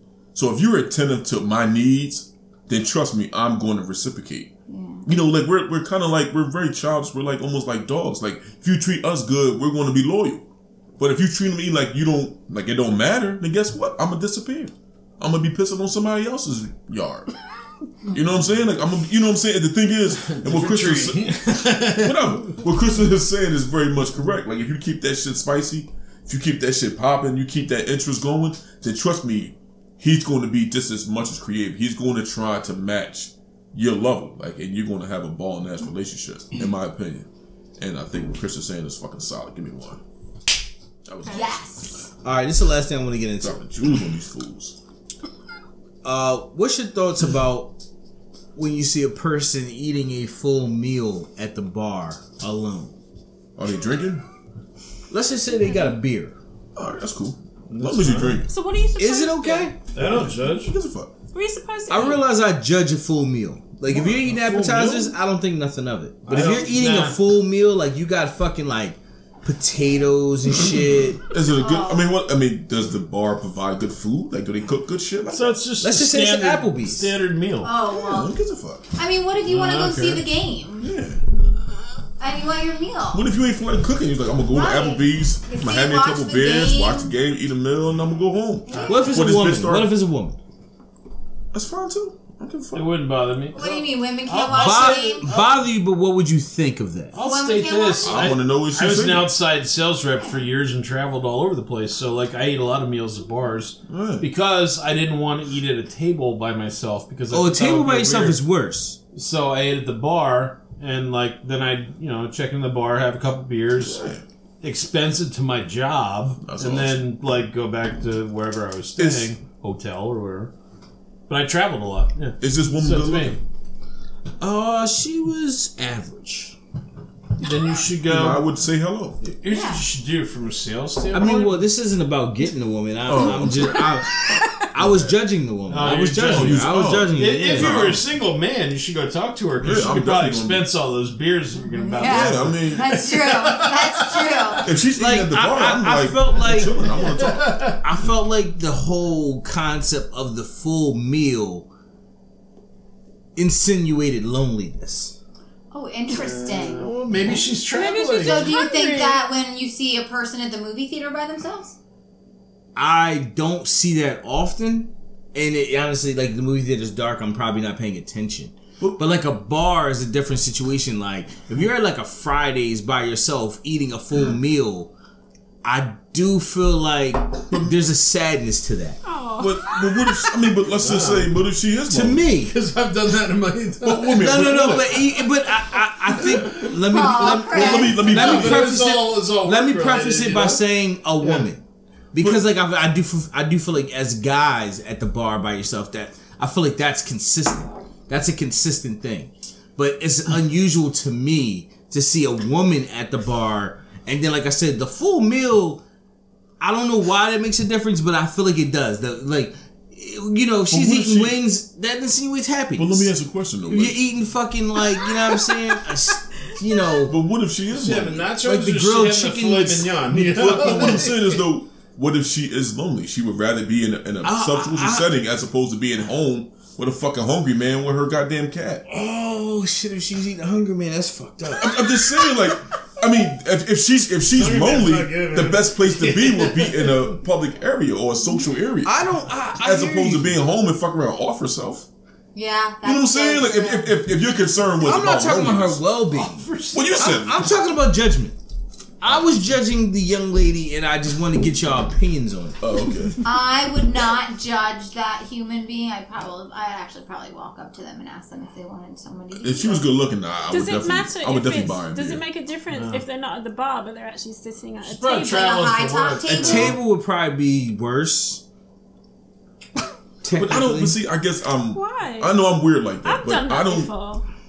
So if you're attentive to my needs, then trust me, I'm going to reciprocate. You know, like we're, we're kind of like we're very childish. We're like almost like dogs. Like if you treat us good, we're going to be loyal. But if you treat me like you don't like it don't matter, then guess what? I'm gonna disappear. I'm gonna be pissing on somebody else's yard. You know what I'm saying? Like I'm, gonna, you know what I'm saying. And the thing is, and what Chris was, sa- whatever. What Kristen is saying is very much correct. Like if you keep that shit spicy, if you keep that shit popping, you keep that interest going, then trust me, he's going to be just as much as creative. He's going to try to match your level, like, and you're going to have a ball ass relationship, in my opinion. And I think what Chris is saying is fucking solid. Give me one. That was Yes. All right, this is the last thing I want to get into. dropping jewels on these fools. Uh, what's your thoughts about when you see a person eating a full meal at the bar alone? Are they drinking? Let's just say they got a beer. All right, that's cool. As long as you drink, So what are you supposed Is it okay? I don't judge. who gives a fuck? What are you supposed to I eat? realize I judge a full meal. Like if you're eating full appetizers, meal? I don't think nothing of it. But I if you're don't- eating nah. a full meal, like you got fucking like potatoes and shit. Is it a good? I mean, what? I mean, does the bar provide good food? Like, do they cook good shit? Like, So it's just Let's a just say it's an standard- Applebee's. standard meal. Oh yeah, well. who gives a fuck? I mean, what if you want to I Oh, go don't see care. the game Yeah. and you want your meal? What if you ain't feel like cooking? You're like, I'm gonna go Right. to Applebee's, You I'm gonna see, have me a watch couple the beers, game. watch the game, eat a meal, and I'm gonna go home. What if it's What a is woman? bitch star- What if it's a woman? That's fine too. I don't give a fuck. It wouldn't bother me. What do you mean women I'll- Uh, can't watch the Oh. Bother, game? bother you, but what would you think of that? I'll Well, we state can't this. I wanna know what I she's was an thinking. outside sales rep for years and traveled all over the place. So, like, I ate a lot of meals at bars Right. because I didn't want to eat at a table by myself. Because I Oh, a thought that table would by be yourself weird. is worse. So I ate at the bar, and like then I would you know check in the bar, have a couple beers, expense it to my job, That's and awesome. then like go back to wherever I was staying, It's- hotel or wherever. But I traveled a lot. Yeah. Is this woman So good to me, looking? Uh, she was average. then you should I go. would say hello. Here's what you should do from a sales I standpoint. mean, well, this isn't about getting a woman. I, Oh. I'm just, I, I was judging the woman. Oh, I was you're judging. judging. her. I was Oh. judging. her, If, if yeah. you were a single man, you should go talk to her Yeah, because I'm she could probably definitely gonna- expense all those beers that you're going to buy. Yeah. Yeah, I mean, That's true. That's true. if she's Like, eating at the I- bar, I- I, am I like, felt I'm like- chilling. I want to talk. I felt like the whole concept of the full meal insinuated loneliness. Oh, interesting. Well, maybe she's traveling. So do you think that when you see a person at the movie theater by themselves? I don't see that often, and it, honestly, like the movie theater's dark, I'm probably not paying attention. But like a bar is a different situation. Like if you're at like a Fridays by yourself eating a full meal, I do feel like there's a sadness to that. But, but what if? I mean, but let's just say, but if she is To lonely? me, Because I've done that in my. Wait a minute, no, no, no. wait a But minute. e- but I, I, I think let me Aw, let, Chris. let me let me Let me let me- preface it. let me preface it by saying a woman, because like I, I do, f- I do feel like as guys at the bar by yourself that I feel like that's consistent. That's a consistent thing, but it's unusual to me to see a woman at the bar, and then like I said, the full meal. I don't know why that makes a difference, but I feel like it does. The, like, you know, if she's what if eating she- wings. That insinuates But happiness. let me ask a question though. If you're like, eating fucking like, you know what I'm saying? A s- you know, But what if she is? Yeah, lonely? but nachos Like like the the grilled grilled chicken- chicken mignon. You But, but what know? I'm saying is though, what if she is lonely? She would rather be in a, in a substitution setting as opposed to being home with a fucking hungry man with her goddamn cat. oh shit, if she's eating hungry, man, that's fucked up. I'm just saying, like, I mean, if, if she's if she's Hungry man's lonely, not good, the man. best place to be would be in a public area or a social area, I don't. I, I as hear opposed you. to being home and fucking around off herself. Yeah. You know what I'm saying? Like, if, if, if, if your concern was I'm not talking about loneliness- her well-being. Oh, Well, you said I'm talking about judgment. I was judging the young lady, and I just want to get y'all opinions on it. Oh, okay. I would not judge that human being. I probably, I actually probably walk up to them and ask them if they wanted somebody. To If she was good looking, nah, I would Does it definitely, matter I would if definitely buy her. it's, does beer. it make a difference if they're not at the bar but they're actually sitting at a probably table? traveling. like a That high top was the table. A table would probably be worse. But I don't. Technically, But see, I guess I'm. Why? I know I'm weird like that, I've but done that I don't. before.